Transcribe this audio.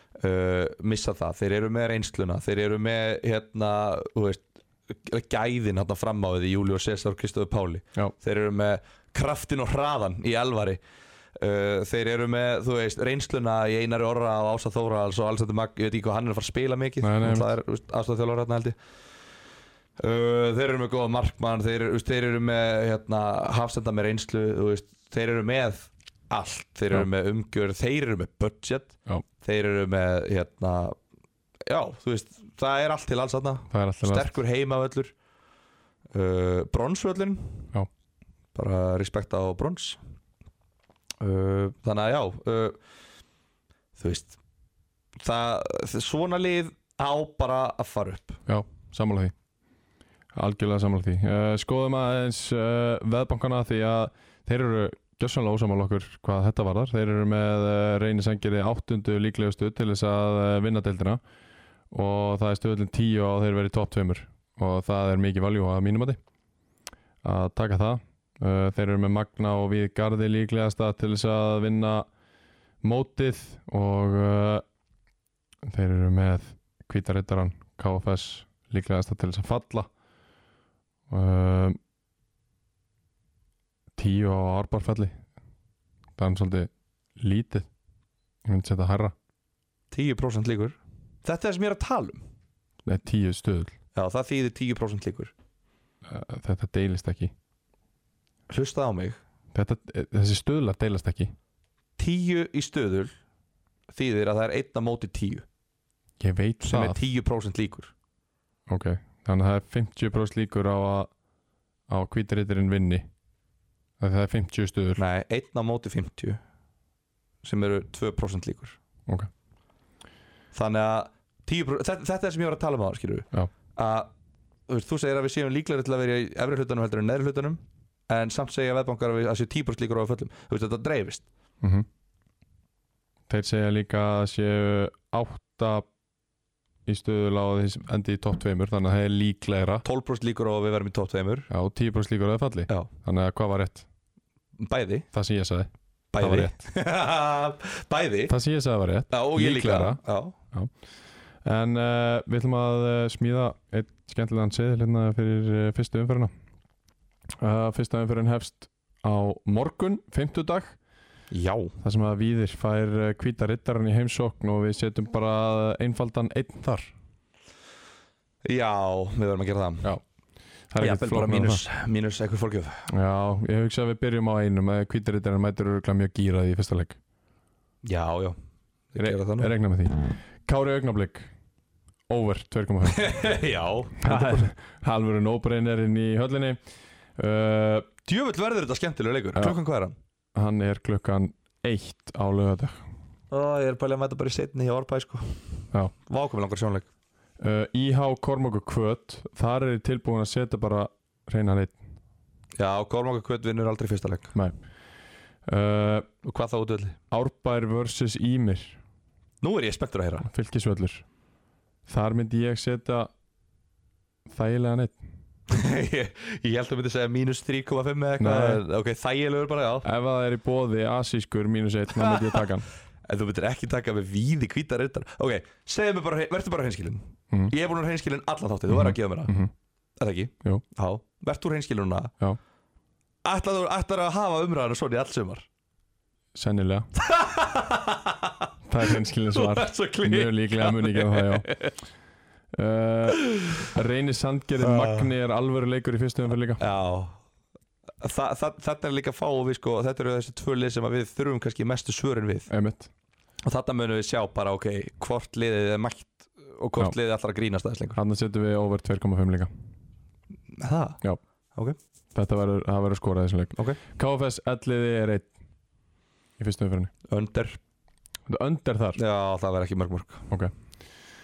uh, Missa það, þeir eru með reynsluna Þeir eru með, hérna, þú veist gæðin hérna fram á því Júli og César og Kristofur Páli Já. þeir eru með kraftin og hraðan í elvari uh, þeir eru með þú veist, reynsluna í Einari Orra og Ása Þóra og alls þetta mag, ég veit ekki hvað hann er að fara að spila mikið Nei, nei, það er aðstáð þjálfur hérna held ég uh, þeir eru með góða markmann þeir, þú veist, þeir eru með hérna, hafsenda með reynslu þú veist, þeir eru með allt þeir eru Já. með umgjörð, þeir eru með budget Já. þeir eru með hérna, já, þú veist, það er allt til alls þarna það er alltaf sterkur heimavöllur uh, bronsvöllun Já. bara respekta á brons uh, þannig að já uh, þú veist það, þ- svona lið á bara að fara upp sammála því algjörlega sammála því uh, skoðum aðeins uh, veðbankana því að þeir eru gjössanlega ósamála okkur hvað þetta varðar þeir eru með uh, reyni sengiri áttundu líklegustu til þess að uh, vinna deildina og það er stöðlinn 10 og þeir verið top 2 og það er mikið valjú að mínumati að taka það uh, þeir eru með Magna og við Garði líklegasta til þess að vinna mótið og uh, þeir eru með Hvítarittaran KFS líklegast til þess að falla um, tíu á árbarfalli það er svolítið lítið ég myndi setja hærra 10% líkur þetta er það sem ég er að tala um Nei, tíu stöðul, já, það þýðir 10% líkur Uh, þetta deilist ekki hlustaði á mig þetta, eh, þessi stöðlar deilast ekki 10 í stöðul þýðir að það er einna móti 10 ég veit sem er það 10% líkur ok, þannig að það er 50% líkur á að á hvítaritturinn vinni Af því það er 50 stöður nei, einna móti 50 sem eru 2% líkur ok, þannig að 10%, þetta, þetta er sem ég var að tala um á skilur Já. að þú, veist, þú segir að við séum líklegri til að vera í efri hlutanum heldur en neðri hlutanum en samt segja veðbankar að við að séu 10% líkur á að föllum þú veist þetta dreifist mhm þeir segja líka að séu átta í stöðul á að því sem endi í topp tveimur þannig að það er líklegra 12% líkur á að við verum í top 2 Já, 10% líkur að það falli Já. Þannig að hvað var rétt? bæði Það sem ég sagði Það var bæði rétt bæði Það sem ég sagði var rétt Já, og ég líka Líklegra. Já. En uh, við ætlum að uh, smíða eitt skemmtilegan seðil hérna fyrir uh, fyrstu umferðina uh, Fyrsta umferðin hefst á morgun, 50 dag Já. Það sem að Víðir fær uh, hvíta rittaran í heimsókn og við setjum bara uh, einfaldan einn þar Já, við verum að gera það Já Það er Já, ekkert bara flóknar en mínus, mínus eitthvað fólkjöf það. Já, ég hugsa að við byrjum á einum að hvítarittarinn mætur örgulega mjög gýrað í fyrsta leik Já, já Ég gera það nú Regna með því Kári augnablík Over 2,5 Já Það er halvurinn óbreynirinn í höllinni uh, Djöfull verður þetta skemmtilega leikur Já. Klukkan hvað er hann? Hann er klukkan eitt á lögadag Ó, ég er pælið að mæta bara í setni hjá Árbæ sko Já. Vákomi langar sjónleik uh, IH Kormokur Kvöt Þar er ég tilbúin að setja bara reynan eitt Já, Kormáka Kvöt vinnur aldrei fyrsta leik uh, Og hvað þá útvöldi? Árbær vs. Ímir Nú er ég spenntur að heyra Fylkisvöllur Þar myndi ég setja Þægilega neitt ég, ég held að þú myndi segja mínus 3,5 eða Nei. eitthvað en Ok, þægilegur bara, já Ef það er í bóði asískur mínus eitt Þá myndi ég taka hann En þú myndir ekki taka með víði hvítar utan Ok, segðu mér bara, verður bara hreinskilin Mhm. Ég er búin að hreinskilin allan þáttið, þú verður að gefa mér það Mhm. Er það ekki? Jú. Já, verður hreinskilununa Já. Ætlar þú ætlar að hafa umræðan og svona í allt sumar Sennilega Það er hreinskilin Þú svar ert svo klík Mjög líklega mun ég gera það, já uh, Reyni Sandgerði Ah. Magni er alvöru leikur í fyrstu umfyrir líka Já Þa, það, þetta er líka fáum við sko Þetta eru þessi tvö lið sem að við þurfum kannski mestu svörin við Einmitt. Og þetta munum við sjá bara ok Hvort liðið er mætt og hvort liðið ætlar að grínast aðeins lengur Þannig setjum við over 2,5 líka Það? Þetta verður, það verður skorað í þessum leik Ok. KFS 11 er 1 Í fyrstu umfyrinni Önder Þetta öndar þar Já það verður ekki mörg mörg